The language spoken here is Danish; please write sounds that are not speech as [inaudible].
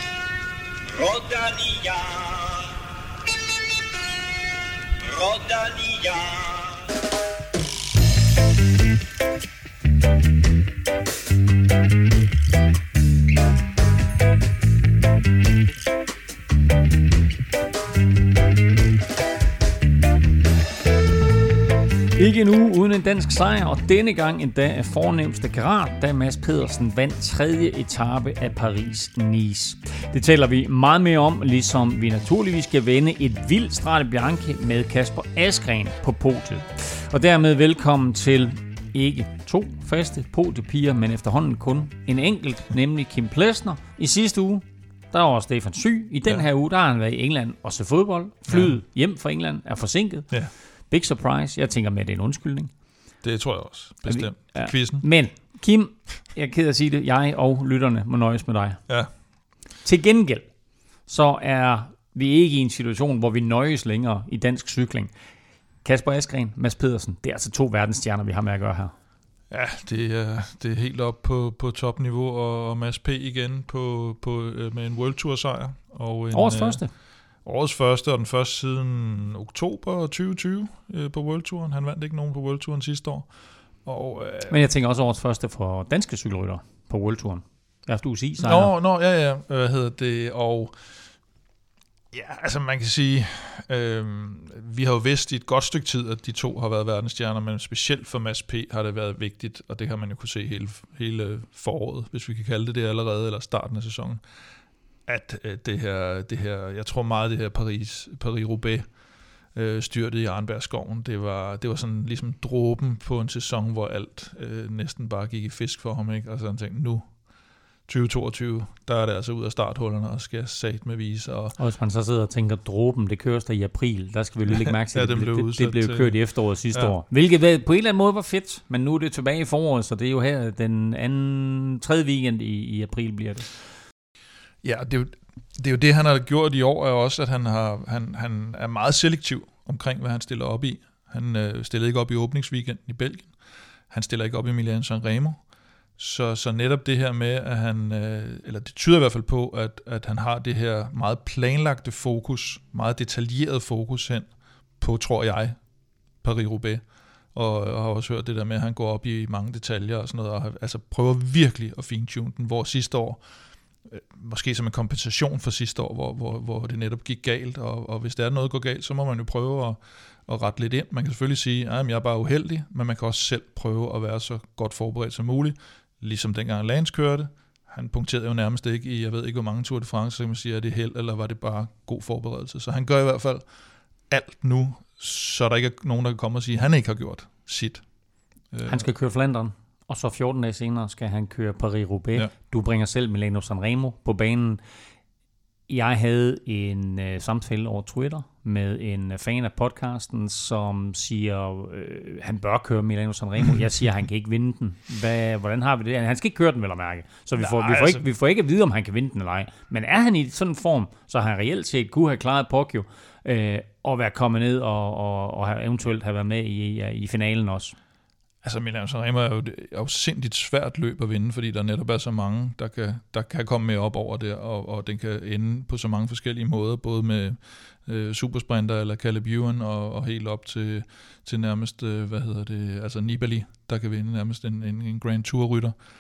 Rodalia. Rodalia. Ikke en uge uden en dansk sejr, og denne gang endda af fornemmeste grad, da Mads Pedersen vandt tredje etape af Paris-Nice. Det taler vi meget mere om, ligesom vi naturligvis skal vende et vildt Strade Bianchi med Kasper Askren på podiet. Og dermed velkommen til ikke to faste podiepiger, men efterhånden kun en enkelt, nemlig Kim Plesner. I sidste uge, der var Stefan syg. I den Ja. her uge, der har han været i England og se fodbold. Flyet hjem fra England er forsinket. Ja, Big surprise. Jeg tænker med, at det er en undskyldning. det tror jeg også. Bestemt. Ja. Quizzen. Men, Kim, jeg er ked af at sige det, jeg og lytterne må nøjes med dig. Ja. Til gengæld, så er vi ikke i en situation, hvor vi nøjes længere i dansk cykling. Kasper Askren, Mads Pedersen, det er altså to verdensstjerner, vi har med at gøre her. Ja, det er, det er helt op på, på topniveau, og, og Mads P. igen på, på, øh, med en World Tour sejr. Og en, Årets øh, første. Årets første, og den første siden oktober 2020 øh, på World Touren. Han vandt ikke nogen på World Touren sidste år. Og, øh, Men jeg tænker også årets første for danske cykelrytter på World Touren. Haft UCI sejr. Nå, nå, ja, ja, hvad hedder det, og ja, altså man kan sige, øh, vi har jo vidst i et godt stykke tid, at de to har været verdensstjerner, men specielt for Mads P. har det været vigtigt, og det har man jo kunne se hele, hele foråret, hvis vi kan kalde det det allerede, eller starten af sæsonen, at øh, det, her, det her, jeg tror meget det her Paris, Paris-Roubaix, øh, styrtet i Arnbergskoven. Det var, det var sådan ligesom dråben på en sæson, hvor alt øh, næsten bare gik i fisk for ham. Ikke? Og så han tænkte, nu 2022, der er det altså ud af starthullerne og skal sat med vise. Og, Og hvis man så sidder og tænker, dråben, det køres der i april, der skal vi lige lægge mærke til, [laughs] Ja, det, blev det, det blev til- kørt i efteråret sidste Ja. år. Hvilket på en eller anden måde var fedt, men nu er det tilbage i foråret, så det er jo her den anden, tredje weekend i, i april bliver det ja, det er, jo, det er jo det, han har gjort i år, er også, at han, har, han, han er meget selektiv omkring, hvad han stiller op i. Han øh, stillede ikke op i åbningsweekenden i Belgien. Han stiller ikke op i Milan Sanremo. Så, så netop det her med, at han, øh, eller det tyder i hvert fald på, at, at han har det her meget planlagte fokus, meget detaljeret fokus hen på, tror jeg, Paris-Roubaix. Og, og har også hørt det der med, at han går op i mange detaljer og sådan noget, og har, altså prøver virkelig at fintune den, hvor sidste år, Øh, måske som en kompensation for sidste år, hvor, hvor, hvor det netop gik galt, og, og hvis der er noget, der går galt, så må man jo prøve at, at rette lidt ind. Man kan selvfølgelig sige, ah, at jeg er bare uheldig, men man kan også selv prøve at være så godt forberedt som muligt, ligesom dengang Lance kørte. Han punkterede jo nærmest ikke i, jeg ved ikke hvor mange Tour de France, så kan man sige, er det held, eller var det bare god forberedelse. Så han gør i hvert fald alt nu, så der ikke er nogen, der kan komme og sige, at han ikke har gjort sit. Han skal køre Flanderen og så 14 dage senere skal han køre Paris-Roubaix. Ja. Du bringer selv Milano Sanremo på banen. Jeg havde en øh, samtale over Twitter med en øh, fan af podcasten, som siger, øh, han bør køre Milano Sanremo. Jeg siger, han kan ikke vinde den. Hvad, hvordan har vi det? Han skal ikke køre den, vel at mærke. Så vi, Nej, får, vi, får altså- ikke, vi får ikke at vide, om han kan vinde den eller ej. Men er han i sådan en form, så han reelt set kunne have klaret Poggio, øh, og være kommet ned og, og, og have, eventuelt have været med i, i, i finalen også. Altså Milan Sanremo er jo, et afsindigt svært løb at vinde, fordi der netop er så mange, der kan, der kan komme med op over det, og, og den kan ende på så mange forskellige måder, både med øh, supersprinter eller Caleb Ewan, og, og helt op til, til nærmest, øh, hvad hedder det, altså Nibali, der kan vinde nærmest en, en, en Grand Tour-rytter.